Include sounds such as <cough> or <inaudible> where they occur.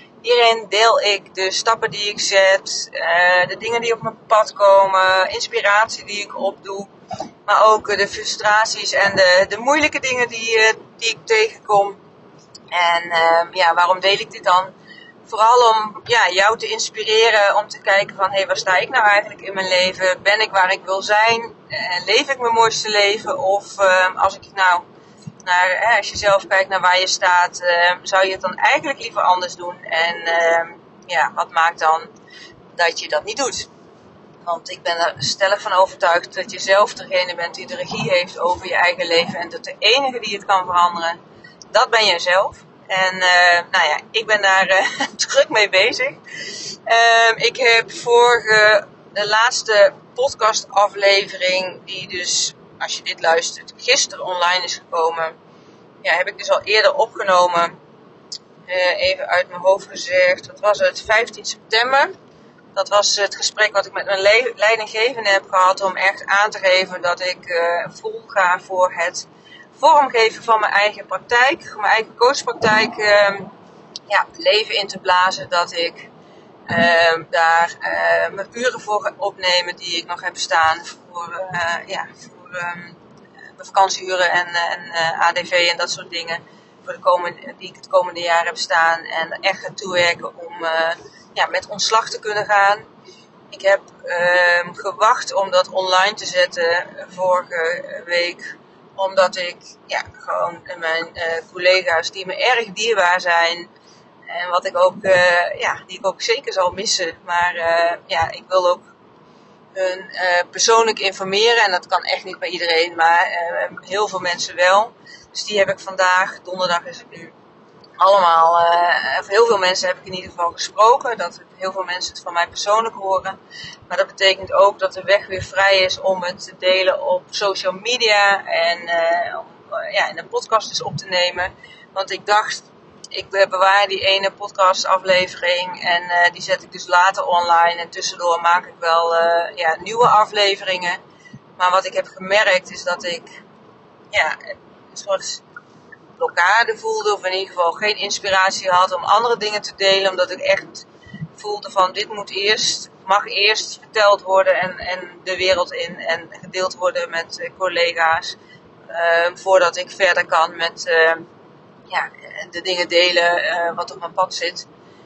Hierin deel ik de stappen die ik zet, eh, de dingen die op mijn pad komen, inspiratie die ik opdoe. Maar ook de frustraties en de, de moeilijke dingen die, eh, die ik tegenkom. En ehm, ja, waarom deel ik dit dan? Vooral om ja, jou te inspireren om te kijken van hé, hey, waar sta ik nou eigenlijk in mijn leven? Ben ik waar ik wil zijn? Uh, leef ik mijn mooiste leven? Of uh, als ik nou naar, als je zelf kijkt naar waar je staat, uh, zou je het dan eigenlijk liever anders doen? En ehm, ja, wat maakt dan dat je dat niet doet? Want ik ben er stellig van overtuigd dat je zelf degene bent die de regie heeft over je eigen leven. En dat de enige die het kan veranderen, dat ben jezelf. En uh, nou ja, ik ben daar uh, <laughs> druk mee bezig. Uh, ik heb vorige, de laatste podcastaflevering, die dus, als je dit luistert, gisteren online is gekomen. Ja, heb ik dus al eerder opgenomen. Uh, even uit mijn hoofd gezegd. Dat was het 15 september. Dat was het gesprek wat ik met mijn leidinggevende heb gehad om echt aan te geven dat ik vol ga voor het vormgeven van mijn eigen praktijk, mijn eigen coachpraktijk, uh, ja, leven in te blazen. Dat ik uh, daar uh, mijn uren voor opnemen die ik nog heb staan voor, uh, ja, voor um, mijn vakantieuren en, en ADV en dat soort dingen. Voor de komende, die ik het komende jaar heb staan. En echt ga toewerken om ja, met ontslag te kunnen gaan. Ik heb ehm, gewacht om dat online te zetten vorige week omdat ik ja, gewoon mijn uh, collega's die me erg dierbaar zijn. En wat ik ook, uh, ja, die ik ook zeker zal missen. Maar ja, ik wil ook hun persoonlijk informeren. En dat kan echt niet bij iedereen, maar heel veel mensen wel. Dus die heb ik vandaag, donderdag is het nu, allemaal, of heel veel mensen heb ik in ieder geval gesproken. Dat heel veel mensen het van mij persoonlijk horen. Maar dat betekent ook dat de weg weer vrij is om het te delen op social media en uh, om uh, ja, in een podcast dus op te nemen. Want ik dacht, ik bewaar die ene podcastaflevering en die zet ik dus later online. En tussendoor maak ik wel ja, nieuwe afleveringen. Maar wat ik heb gemerkt is dat ik ja, een soort blokkade voelde. Of in ieder geval geen inspiratie had om andere dingen te delen. Omdat ik echt voelde van dit moet eerst, mag eerst verteld worden en, en de wereld in. En gedeeld worden met uh, collega's. Uh, voordat ik verder kan met uh, ja, de dingen delen wat op mijn pad zit.